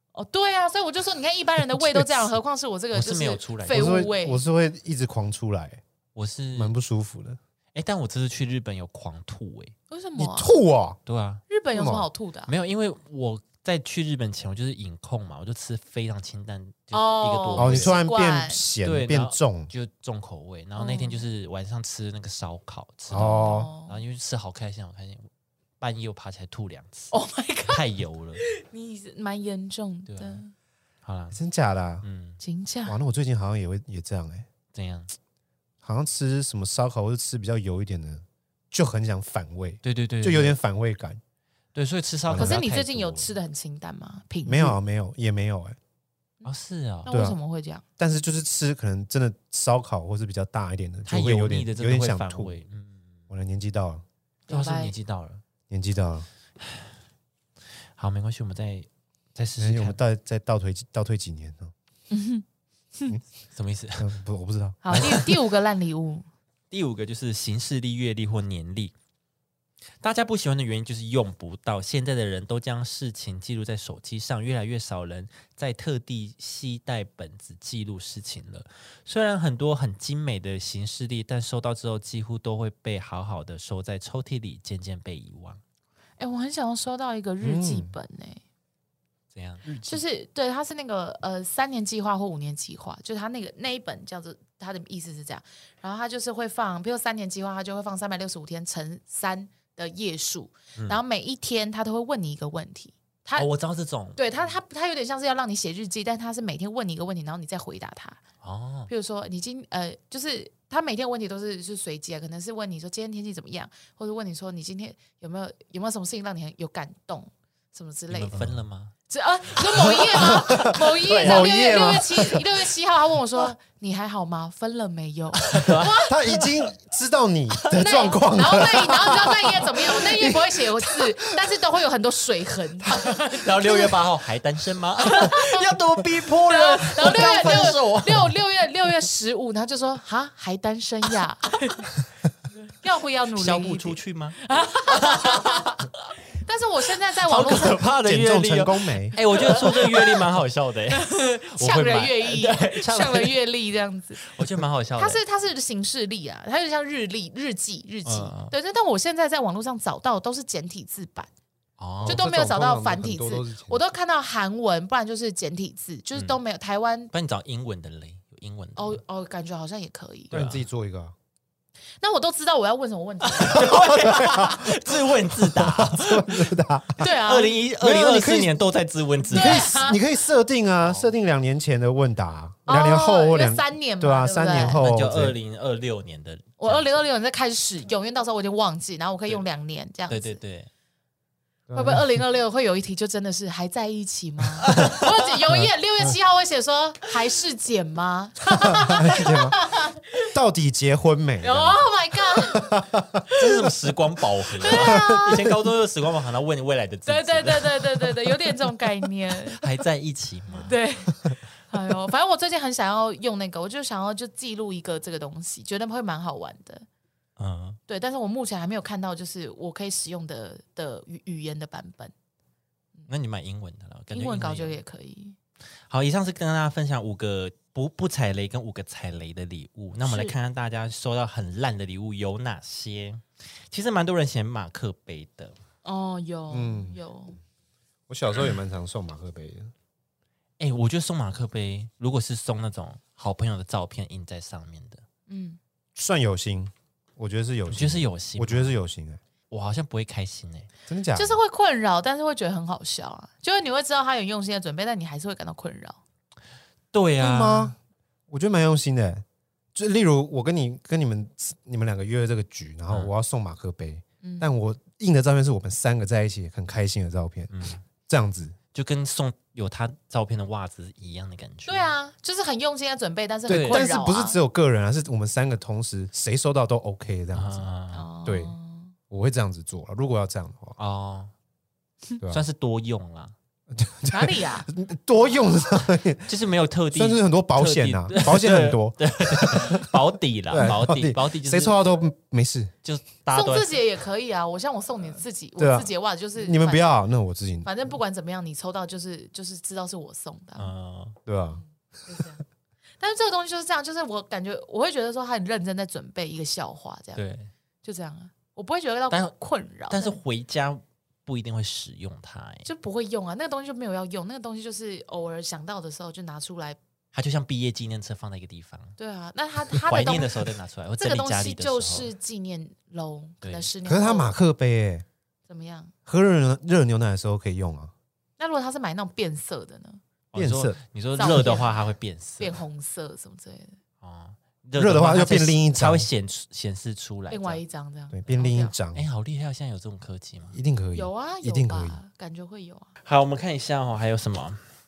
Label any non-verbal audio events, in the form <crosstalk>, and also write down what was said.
哦，对啊，所以我就说，你看一般人的胃都这 <laughs> 样，何况是我这个我就是没有出来我废是物会胃我。是会一直狂出来，我是蛮不舒服的。哎，但我这次去日本有狂吐哎。为什你么啊、吐啊？对啊，日本有什为什么么好吐的啊、没有，因为我在去日本前我就是饮控嘛，我就吃非常清淡，就哦一个多哦，你月突然习惯变咸对变然后重就重口味。然后那天就是晚上吃那个烧烤，吃到哦，然后因为吃好开心，好开心，半夜我爬起来吐两哦次， ，Oh my god，太油了。你是蛮严重对的啊，好 <laughs> 啦，真假的啊？嗯，请假哇，那我最近好像也会也这样哎，怎样？好像吃什么烧烤或者吃比较油一点的，就很想反胃，对对对，就有点反胃感。对，所以吃烧烤哦可不要太是多了。你最近有吃的很清淡吗？平日没有啊，没有也没有哎，哦？是啊那，对啊为什么会这样？但是就是吃可能真的烧烤或是比较大一点的，太就会有点腻的有真的点会想反吐。胃。嗯，我的年纪到了，主要啊是拜年纪到了。年纪到了，好，没关系，我们再再试所试以我们看。倒再倒退几倒退几年哦呢？什么意思？嗯不，我不知道。好，第第五个烂礼物，第五个就是行事历、阅历或年历。大家不喜欢的原因就是用不到。现在的人都将事情记录在手机上，越来越少人在特地携带本子记录事情了。虽然很多很精美的行事历，但收到之后几乎都会被好好的收在抽屉里，渐渐被遗忘。哎、我很想要收到一个日嗯记本哎、怎 <laughs> 样？嗯就是对，它是那个呃三年计划或五年计划，就是它那个那一本叫做它的意思是这样，然后它就是会放，比如三年计划，它就会放三百六十五天乘三的页数，然后每一天它都会问你一个问题，嗯它、哦，我知道这种。对它它它有点像是要让你写日记，但它是每天问你一个问题，然后你再回答它，哦，譬如说你今呃，就是他每天的问题都是是随机啊，可能是问你说今天天气怎么样，或者问你说你今天有没有有没有什么事情让你很有感动。什么之你类们的，分了 <laughs> 吗？这啊，你说某一 <laughs> 页吗？某一页，某六一月页六吗月七六月七号，他问我说：“你还好吗？分了没 <laughs> 有他已 <laughs> 经知道你的那？”状况然了，后那一然后你知道那一页怎么样？我那一页不会写有字，但是都会有很多水痕。然后六月八号还单身吗？ <laughs> 啊要多逼迫人！ <laughs> 然后六月刚分六手六六月六月十五，然后就说：“哈，还单身呀？ <laughs> 要不要努力一销点？”不出去 <laughs> 吗？但是我现在在网络上怕减阅重历成哦功没？ <laughs> 哎、我觉得做这个阅历蛮好笑的、 <laughs> 哎我呛会人买， <laughs> 阅历，呛呛人阅历这样子。我觉得蛮好笑的、它是它是形式历啊，它就像日历、日记、日记嗯嗯。对，但但我现在在网络上找到的都是简体字版，哦 <laughs> 就，都没有找到繁体这种通常都很多都是字简体，嗯我都看到韩文，不然就是简体字，就是都没有台湾。帮你找英文的嘞，有英文的哦哦，哦，感觉好像也可以。那你自己做一个啊，那我都知道我要问什么问题。 <laughs> <laughs> 自问自 <laughs> 答。对的啊。对啊，二零一二没零有二你可四以年都在自问自你答可对 <laughs> 以啊你可以设定啊，设定两年前的问答，啊两年哦后或因为两三年嘛对啊，对不对三年那后就二 <laughs> 零二六年的。我二零二六年再开始使用，因为到时候我已经忘记，然后我可以用两年这样子。对对对，会不会二零二六会有一题就真的是还在一起 <laughs> 吗？或者有一页六月七号会写说还是减 <laughs> 吗 <laughs> 到底结婚没？ ？Oh my god！这是什么时光宝 <laughs> 盒？啊以前高中就是时光宝盒，然后问你未来的自己，啊对对对对对对对，有点这种概念。还在一起吗？对， <laughs> 哎呦，反正我最近很想要用那个，我就想要就记录一个这个东西，觉得会蛮好玩的。嗯，对，但是我目前还没有看到就是我可以使用的的语语言的版本，那你买英文的了，感觉英文稿就有也可以。好，以上是跟大家分享五个不不踩雷跟五个踩雷的礼物。那我们来是看看大家收到很烂的礼物有哪些。其实蛮多人嫌马克杯的，哦，有、嗯有，我小时候也蛮常送马克杯的，哎、我觉得送马克杯，如果是送那种好朋友的照片印在上面的，嗯，算有心，我觉得是有我心，觉得是有心。我我觉得是有心哎，我好像不会开心哎、真的假的？就是会困扰，但是会觉得很好笑啊，就是你会知道他有用心的准备，但你还是会感到困扰。对会啊，吗？我觉得蛮用心的欸，就例如我跟你跟你们你们两个约了这个局，然后嗯我要送马克杯，嗯但我印的照片是我们三个在一起很开心的照片，嗯，这样子就跟送有他照片的袜子是一样的感觉。对，啊，就是很用心在准备，但是很对，困但扰、啊、是不是只有个人啊，是我们三个同时谁收到都 OK 这样子。啊哦对我会这样子做了，如果要这样的话，哦对，啊算是多用啦，哪里啊 <laughs> 呀、多用是吧就是没有特地算是很多保险呐特地，保险 <laughs> 很多，保底啦， <laughs> 对保保底底保底就是谁抽到都没事。就大家送都自己的也可以啊。我像我送你自己，对啊我自己的袜子就是你们不反，要，那我自己反正不管怎么样，你抽到就是就是知道是我送的啊、嗯对吧？就这样。但是这个东西就是这样，就是我感觉我会觉得说他很认真在准备一个笑话，这样对，就这样啊，我不会觉得但到困扰，但是回家不一定会使用它、欸，就不会用啊，那个东西就没有要用，那个东西就是偶尔想到的时候就拿出来。它就像毕业纪念册放在一个地方，对啊，那 <laughs> 他他怀的念东的时候再拿出来，或 <laughs> 这整个理东家里西的时候。就是纪念喽，可对能十年可后。是他马克杯哎，怎么样？喝热热牛奶的时候可以用啊，那如果他是买那种变色的呢？哦你说变色你说照热的片话，它会变色，变红色什么之类的，哦，热的话它就才变另一它张会显出显示出来这另样。外一张这样。对，变另一张哎、，好厉害哦！现在有这种科技吗？一定可以，有啊，一有定可以。吧？感觉会有啊。好，我们看一下哦，还有什么？